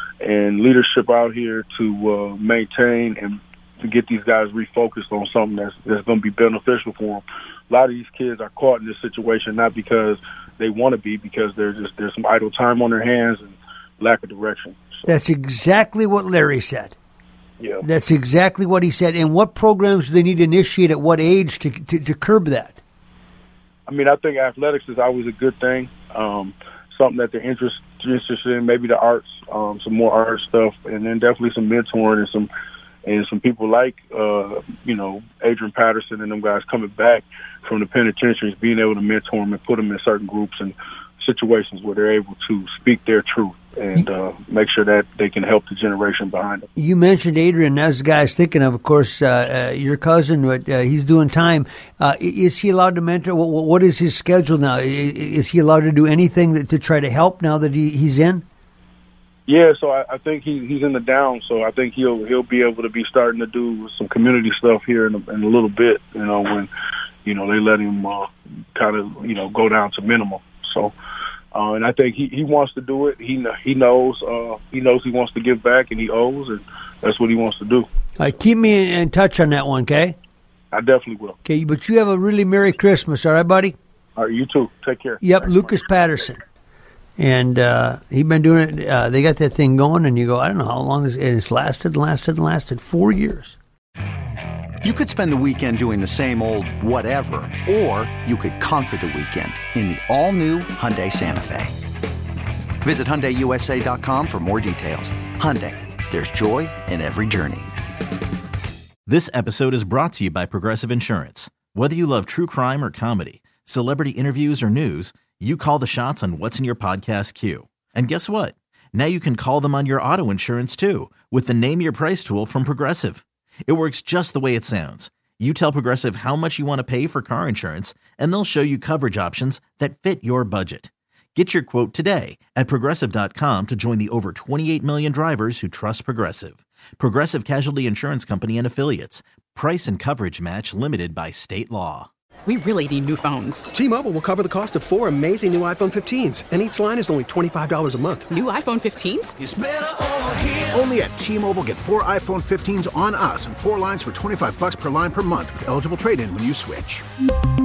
and leadership out here to uh, maintain and to get these guys refocused on something that's that's going to be beneficial for them. A lot of these kids are caught in this situation not because they want to be, because there's just there's some idle time on their hands and lack of direction. So. That's exactly what Larry said. Yeah. That's exactly what he said. And what programs do they need to initiate at what age to, to, to curb that? I mean, I think athletics is always a good thing. Um, something that they're interest, interested in, maybe the arts, um, some more art stuff, and then definitely some mentoring and some and some people like uh, you know Adrian Patterson and them guys coming back from the penitentiaries, being able to mentor them and put them in certain groups and situations where they're able to speak their truth and uh, make sure that they can help the generation behind them. You mentioned Adrian. As the guy's thinking of, of course, uh, uh, your cousin, but uh, he's doing time. Uh, is he allowed to mentor? What, what is his schedule now? Is he allowed to do anything that, to try to help now that he, he's in? Yeah, so I, I think he, he's in the down. So I think he'll he'll be able to be starting to do some community stuff here in a, in a little bit. You know when you know they let him uh, kind of you know go down to minimum. So uh, and I think he, he wants to do it. He he knows uh, he knows he wants to give back, and he owes, and that's what he wants to do. All right, keep me in touch on that one, okay? I definitely will. Okay, but you have a really Merry Christmas, all right, buddy? All right, you too. Take care. Yep, Thanks Lucas. Patterson. And uh, he been doing it. Uh, they got that thing going, and you go, I don't know how long this, it's lasted, lasted, lasted four years. You could spend the weekend doing the same old whatever, or you could conquer the weekend in the all-new Hyundai Santa Fe. Visit HyundaiUSA.com for more details. Hyundai, there's joy in every journey. This episode is brought to you by Progressive Insurance. Whether you love true crime or comedy, celebrity interviews or news, you call the shots on what's in your podcast queue. And guess what? Now you can call them on your auto insurance too with the Name Your Price tool from Progressive. It works just the way it sounds. You tell Progressive how much you want to pay for car insurance, and they'll show you coverage options that fit your budget. Get your quote today at progressive.com to join the over 28 million drivers who trust Progressive. Progressive Casualty Insurance Company and Affiliates. Price and coverage match limited by state law. We really need new phones. T Mobile will cover the cost of four amazing new iPhone 15s, and each line is only $25 a month. New iPhone 15s? Only at T Mobile get four iPhone 15s on us and four lines for 25 bucks per line per month with eligible trade in when you switch.